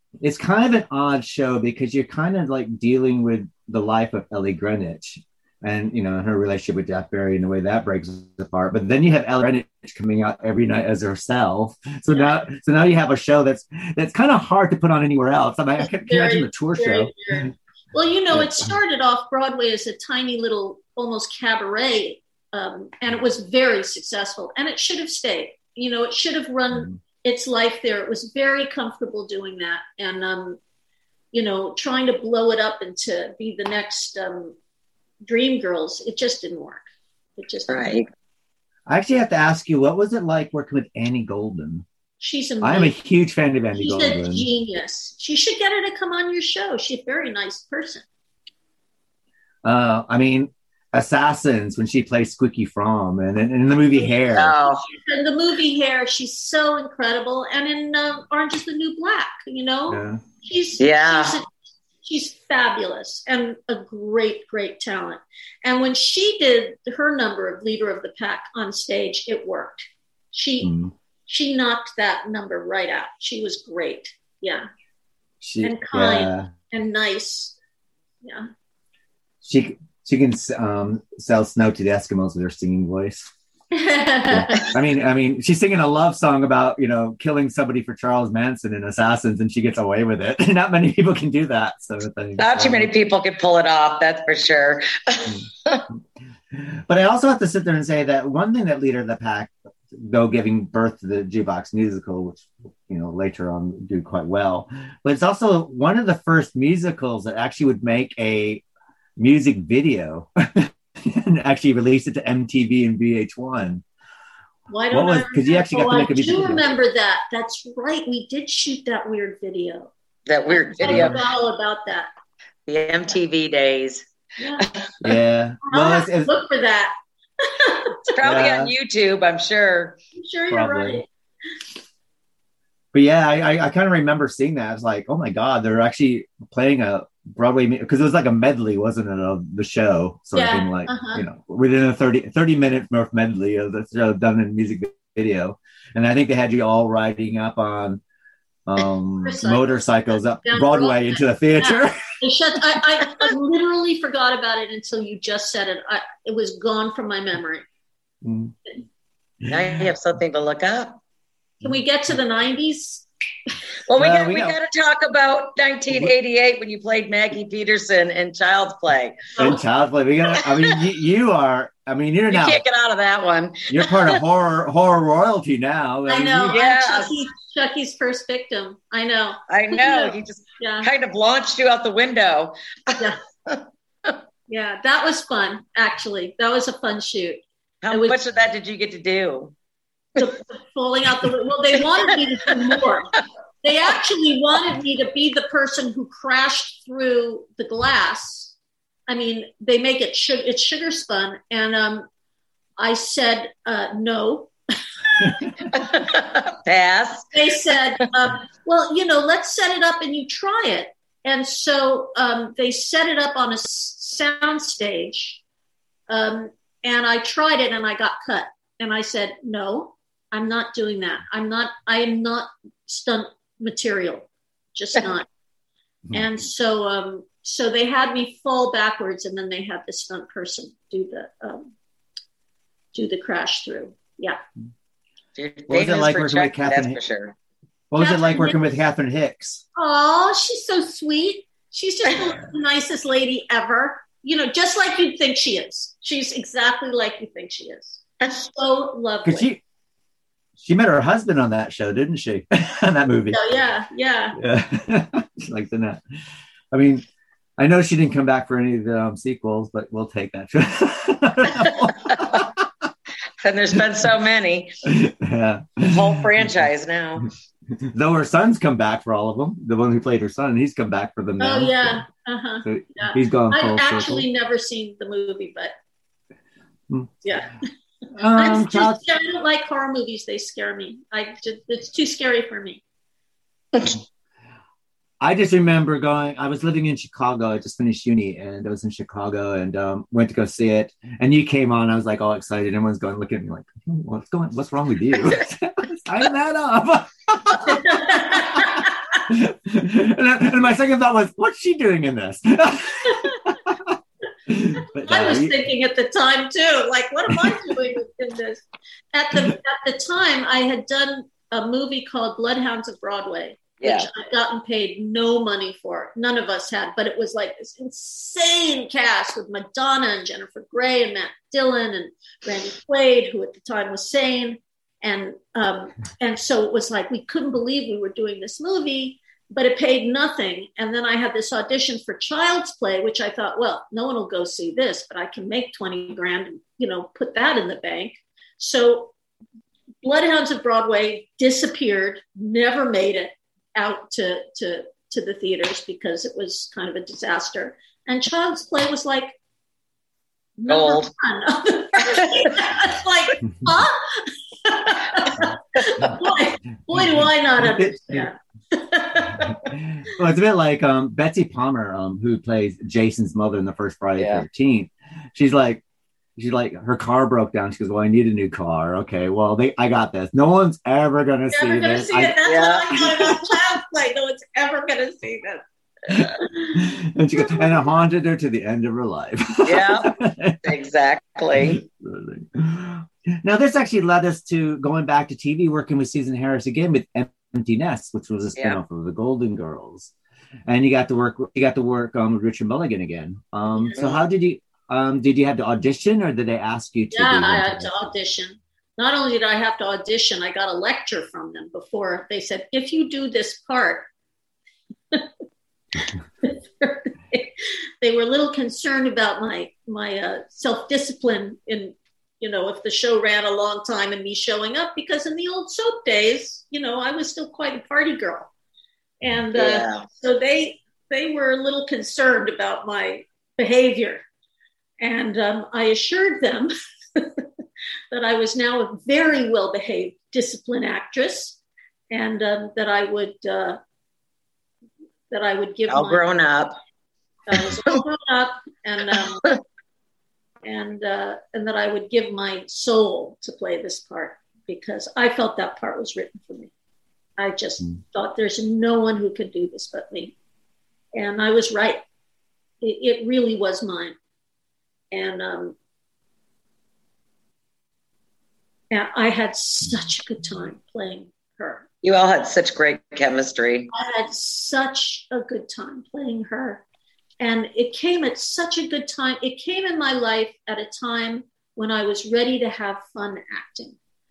it's kind of an odd show because you're kind of like dealing with the life of Ellie Greenwich and you know her relationship with Jack Barry and the way that breaks apart. But then you have Ellen Greenwich coming out every night as herself. So now, so now you have a show that's that's kind of hard to put on anywhere else. I mean, I can very, imagine the tour show. Very. Well, you know, it started off Broadway as a tiny little, almost cabaret, um, and it was very successful. And it should have stayed. You know, it should have run mm its life there. It was very comfortable doing that, and um, you know, trying to blow it up and to be the next um, Dream Girls, it just didn't work. It just right. I actually have to ask you, what was it like working with Annie Golden? She's amazing. I'm a huge fan of Annie She's Golden. She's a genius. She should get her to come on your show. She's a very nice person. Uh, I mean, Assassins when she plays Squeaky Fromme, and in the movie Hair. Oh. In the movie Hair, she's so incredible, and in uh, Orange Is the New Black, you know, yeah. she's yeah. She's a, she's fabulous and a great, great talent. And when she did her number of leader of the pack on stage, it worked. She mm. she knocked that number right out. She was great. Yeah. She, and kind and nice. Yeah. She she can um, sell snow to the Eskimos with her singing voice yeah. I mean, I mean, she's singing a love song about you know killing somebody for Charles Manson and assassins, and she gets away with it. Not many people can do that. So not too uh, many people can pull it off. That's for sure. but I also have to sit there and say that one thing that Leader of the Pack, though giving birth to the jukebox musical, which you know later on do quite well. But it's also one of the first musicals that actually would make a music video and actually released it to MTV and VH1. Why don't was- I 'cause you actually got to oh, make a oh, I music do video. remember that. That's right. We did shoot that weird video. That weird video, forgot all about that. the MTV days. Yeah. Yeah. I'll Well, have it's, to it's, look for that. It's probably Yeah. on YouTube, I'm sure. I'm sure you're Probably. right. but yeah, I, I, I kind of remember seeing that. I was like, oh my god, they're actually playing a Broadway because it was like a medley, wasn't it, of the show sort of Yeah, thing, like uh-huh. you know, within a 30, 30 minute Murph medley of the show done in music video, and I think they had you all riding up on um Motorcycles. motorcycles up Down Broadway Broadway. into the theater. I, I, I, I literally forgot about it until you just said it. I, it was gone from my memory. Mm. Now you have something to look up. Can we get to the 90s? Well, we uh, Well, got we we got- got to talk about 1988 when you played Maggie Peterson in Child's Play. and Child's Play. We got. I mean, you, you are. I mean, you're You now. can't get out of that one. You're part of horror horror royalty now. I mean, know. you- Yes. Chucky, Chucky's first victim. I know. I know. He just Yeah. kind of launched you out the window. Yeah. yeah, That was fun, actually. That was a fun shoot. How was- much of that did you get to do? The- falling out the well, they wanted me to do more. They actually wanted me to be the person who crashed through the glass. I mean, they make it sugar, it's sugar spun, and um, I said uh, no. Pass. they said, um, well, you know, let's set it up and you try it. And so um, they set it up on a sound stage. Um, and I tried it and I got cut. And I said, no, I'm not doing that. I'm not, I am not stunt material, just not. and so, um, so they had me fall backwards and then they had the stunt person do the, um, do the crash through. Yeah. You're What was it like working with Chucky, that's Catherine for sure. What was it like Catherine working with Catherine Hicks? Oh, she's so sweet. She's just the nicest lady ever. You know, just like you'd think she is. She's exactly like you think she is. That's So lovely. Because she she met her husband on that show, didn't she? on that movie. So, yeah, yeah. Yeah. she likes the net. I mean, I know she didn't come back for any of the um, sequels, but we'll take that. And there's been so many. yeah. Whole franchise now. Though her son's come back for all of them. The one who played her son, he's come back for them now. Oh, yeah. Uh huh. So Yeah. he's gone I've circle. actually never seen the movie, but Hmm. yeah. Um, I'm just, I don't like horror movies. They scare me. I just, it's too scary for me. I just remember going. I was living in Chicago. I just finished uni, and I was in Chicago, and um, went to go see it. And you came on. I was like all excited. Everyone's going, looking at me like, "Hmm, "What's going? What's wrong with you?" Sign that up. and, then- and my second thought was, "What's she doing in this?" But, I was thinking at the time too, like, what am I doing in this? At the at the time, I had done a movie called Bloodhounds of Broadway, which Yeah. I'd gotten paid no money for. None of us had, but it was like this insane cast with Madonna and Jennifer Grey and Matt Dillon and Randy Quaid, who at the time was sane, and um, and so it was like we couldn't believe we were doing this movie but it paid nothing. And then I had this audition for Child's Play, which I thought, well, no one will go see this, but I can make 20 grand and, you know, put that in the bank. So Bloodhounds of Broadway disappeared, never made it out to, to, to the theaters because it was kind of a disaster. And Child's Play was like, number Gold. one. like, huh? boy, boy, do I not understand. well, it's a bit like um, Betsy Palmer, um, who plays Jason's mother in the first Friday Yeah. Thirteenth. She's like, she's like, her car broke down. She goes, "Well, I need a new car." Okay, well, they, I got this. No one's ever gonna see gonna this. see I- it. That's Yeah. what I thought about Child's Play. No one's ever gonna see this. and she goes, and it haunted her to the end of her life. Yeah, exactly. now, this actually led us to going back to TV, working with Susan Harris again with Empty Nest, which was a Yeah. spinoff of the Golden Girls, and you got to work. You got to work um, with Richard Mulligan again. Um, so, Mhm. how did you? Um, did you have to audition, or did they ask you to? Yeah, I had to audition. not only did I have to audition, I got a lecture from them before they said, if you do this part, they were a little concerned about my my uh, self discipline in you know if the show ran a long time and me showing up because in the old soap days you know I was still quite a party girl. And uh, yeah. so they they were a little concerned about my behavior. And um, I assured them that I was now a very well behaved disciplined actress and um, that I would uh, that I would give all my, grown up. I was all grown up and um, and uh, and that I would give my soul to play this part because I felt that part was written for me. I just mm. thought there's no one who could do this but me, and I was right. It, it really was mine, and um, and I had such a good time playing her. You all had such great chemistry. I had such a good time playing her and it came at such a good time. It came in my life at a time when I was ready to have fun acting,